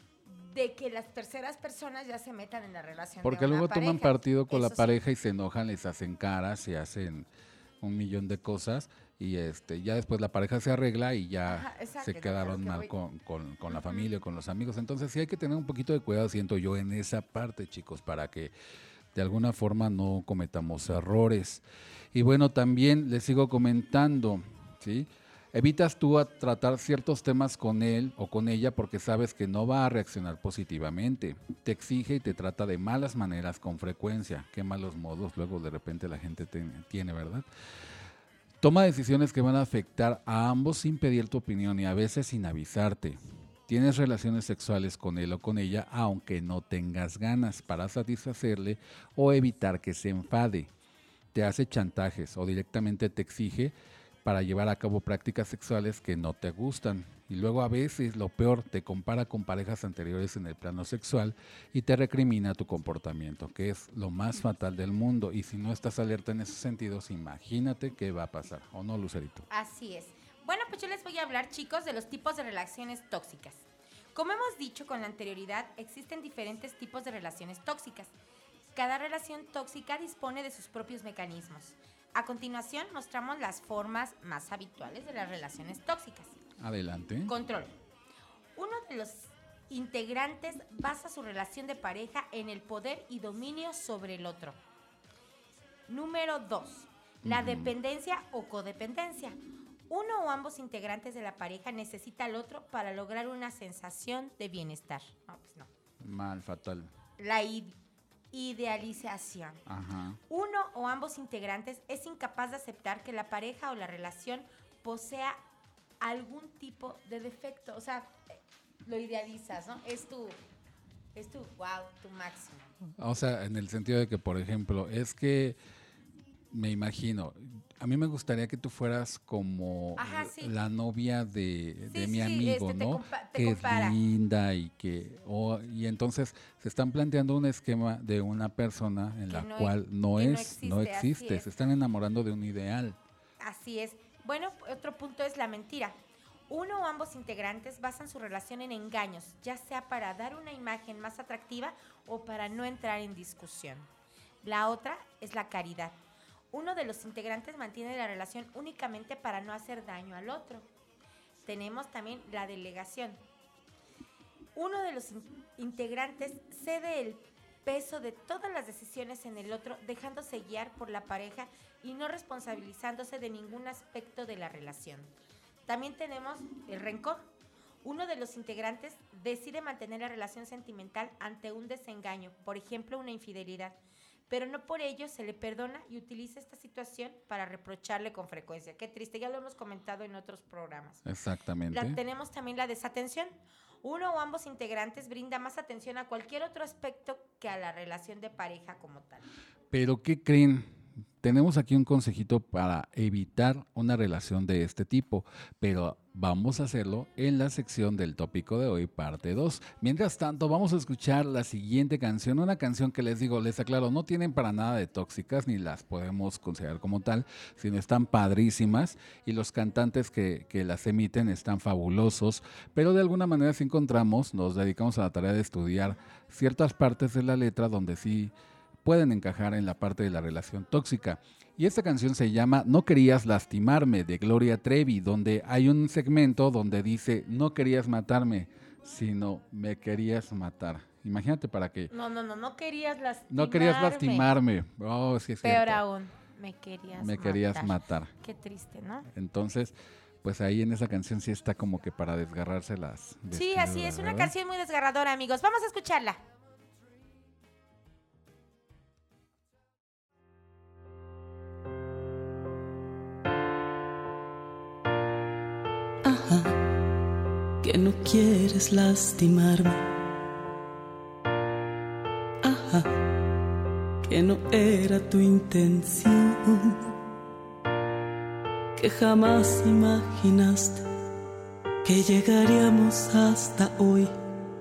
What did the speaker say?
de que las terceras personas ya se metan en la relación. Porque de una luego toman partido con la sí. pareja y se enojan, les hacen caras, se hacen un millón de cosas y este ya después la pareja se arregla y ya Ajá, exacto, se quedaron que mal con, con- con la familia, con los amigos. Entonces sí hay que tener un poquito de cuidado, siento yo, en esa parte, chicos, para que de alguna forma no cometamos errores. Y bueno, también les sigo comentando, ¿sí? Evitas tú a tratar ciertos temas con él o con ella porque sabes que no va a reaccionar positivamente. Te exige y te trata de malas maneras con frecuencia. Qué malos modos luego de repente la gente te- tiene, ¿verdad? Toma decisiones que van a afectar a ambos sin pedir tu opinión y a veces sin avisarte. Tienes relaciones sexuales con él o con ella aunque no tengas ganas para satisfacerle o evitar que se enfade. Te hace chantajes o directamente te exige para llevar a cabo prácticas sexuales que no te gustan. Y luego a veces, lo peor, te compara con parejas anteriores en el plano sexual y te recrimina tu comportamiento, que es lo más fatal del mundo. Y si no estás alerta en esos sentidos, imagínate qué va a pasar. ¿O no, Lucerito? Así es. Bueno, pues yo les voy a hablar, chicos, de los tipos de relaciones tóxicas. Como hemos dicho con la anterioridad, existen diferentes tipos de relaciones tóxicas. Cada relación tóxica dispone de sus propios mecanismos. A continuación, mostramos las formas más habituales de las relaciones tóxicas. Adelante. Control. Uno de los integrantes basa su relación de pareja en el poder y dominio sobre el otro. Número 2. La dependencia o codependencia. Uno o ambos integrantes de la pareja necesita al otro para lograr una sensación de bienestar. No, pues no. Mal, fatal. La idealización. Ajá. Uno o ambos integrantes es incapaz de aceptar que la pareja o la relación posea algún tipo de defecto. O sea, eh, lo idealizas, ¿no? Es tu, es tu wow, tu máximo. O sea, en el sentido de que, por ejemplo, es que me imagino, a mí me gustaría que tú fueras como Ajá, sí. la novia de, mi amigo, este, te ¿no? que linda y que, o- y entonces se están planteando un esquema de una persona en Que la no cual no no es, no existe, así existe, es. se están enamorando de un ideal. Así es. Bueno, otro punto es la mentira. Uno o ambos integrantes basan su relación en engaños, ya sea para dar una imagen más atractiva o para no entrar en discusión. La otra es la caridad. Uno de los integrantes mantiene la relación únicamente para no hacer daño al otro. Tenemos también la delegación. Uno de los in- integrantes cede el peso de todas las decisiones en el otro, dejándose guiar por la pareja y no responsabilizándose de ningún aspecto de la relación. También tenemos el rencor. Uno de los integrantes decide mantener la relación sentimental ante un desengaño, por ejemplo, una infidelidad, pero no por ello se le perdona y utiliza esta situación para reprocharle con frecuencia. Qué triste, ya lo hemos comentado en otros programas. Exactamente. La- tenemos también la desatención. Uno o ambos integrantes brinda más atención a cualquier otro aspecto que a la relación de pareja como tal. Pero ¿qué creen? Tenemos aquí un consejito para evitar una relación de este tipo, pero vamos a hacerlo en la sección del tópico de hoy, parte 2. Mientras tanto, vamos a escuchar la siguiente canción, una canción que les digo, les aclaro, no tienen para nada de tóxicas, ni las podemos considerar como tal, sino están padrísimas y los cantantes que, que las emiten están fabulosos, pero de alguna manera si encontramos, nos dedicamos a la tarea de estudiar ciertas partes de la letra donde sí pueden encajar en la parte de la relación tóxica. Y esta canción se llama No querías lastimarme de Gloria Trevi, donde hay un segmento donde dice no querías matarme, sino me querías matar. Imagínate para que No, no, no, no querías lastimarme. no querías lastimarme. Oh, sí es Peor cierto. aún, me querías Me querías matar. Qué triste, ¿no? Entonces, pues ahí en esa canción sí está como que para desgarrarse las Sí, así es, una canción muy desgarradora, amigos. Vamos a escucharla. Que no quieres lastimarme. Ajá, que no era tu intención. Que jamás imaginaste que llegaríamos hasta hoy.